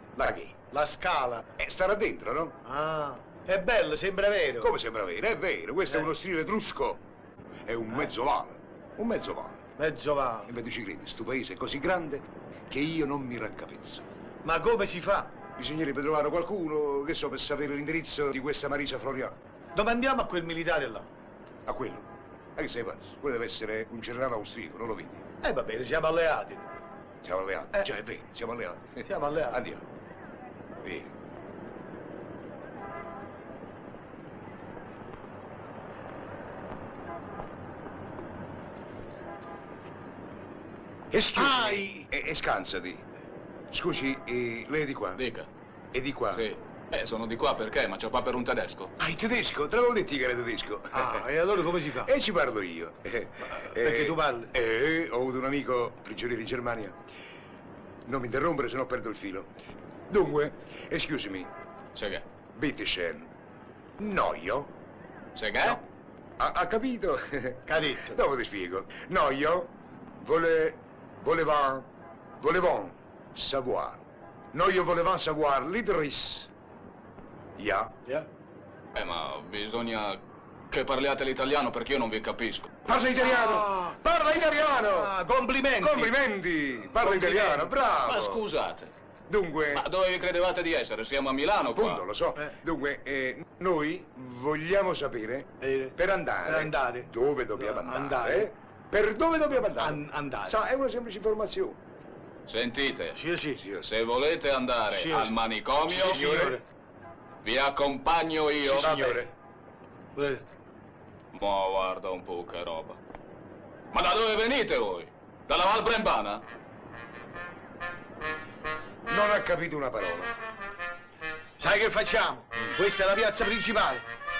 La che? La scala. Eh, starà dentro, no? Ah, è bello, sembra vero. Come sembra vero? È vero, questo Eh. è uno stile etrusco. È un mezzo vano. Un mezzo vano. Mezzo E vano. beh, tu ci credi, sto paese è così grande che io non mi raccapezzo. Ma come si fa? Bisognerebbe trovare qualcuno, che so, per sapere l'indirizzo di questa Marisa Floriano. Domandiamo a quel militare là. A quello. Ma che sei pazzo? Quello deve essere un generale austriaco, non lo vedi? E Eh, va bene, siamo alleati. Siamo alleati. Eh. Già, è vero, siamo alleati. Eh. Siamo alleati. Andiamo. Vieni. E Ai! schiusi. E, e scansati. Scusi, e lei è di qua? Dica. E di qua? Sì. Beh, sono di qua perché? Ma c'ho qua per un tedesco. Ah, il tedesco? Te l'avevo detto che era tedesco. Ah, e allora come si fa? E ci parlo io. Eh, perché eh, tu parli? Eh, ho avuto un amico prigioniero in Germania. Non mi interrompere, sennò perdo il filo. Dunque, excuse me, Seghe. bitte schön. Noio? Eh? Seghe? No. Ha, ha capito? Capito. Dopo ti spiego. Noio vole, voleva, volevon savoir. Noio volevon savoir l'idris. Ya. Eh? Eh, ma bisogna che parliate l'italiano perché io non vi capisco. Parla italiano! Ah. Parla italiano! Ah, complimenti. Complimenti! Parla Complimenti. italiano, Ah, bravo! Ma scusate. Dunque, Ma dove vi credevate di essere? Siamo a Milano qua. appunto, lo so. Eh. Dunque, eh, noi vogliamo sapere Eh, per andare, per andare. dove dobbiamo No, andare, andare. per dove dobbiamo andare. An- andare. Sa, è una semplice informazione. Sentite, Sì, sì, sì. se volete andare Sì, al sì. manicomio, Sì, signore. vi accompagno io. Sì, signore. Vabbè. Ma guarda un po' che roba. Ma da dove venite voi? Dalla Val Brembana? Non ha capito una parola. Sai che facciamo? Questa è la piazza principale.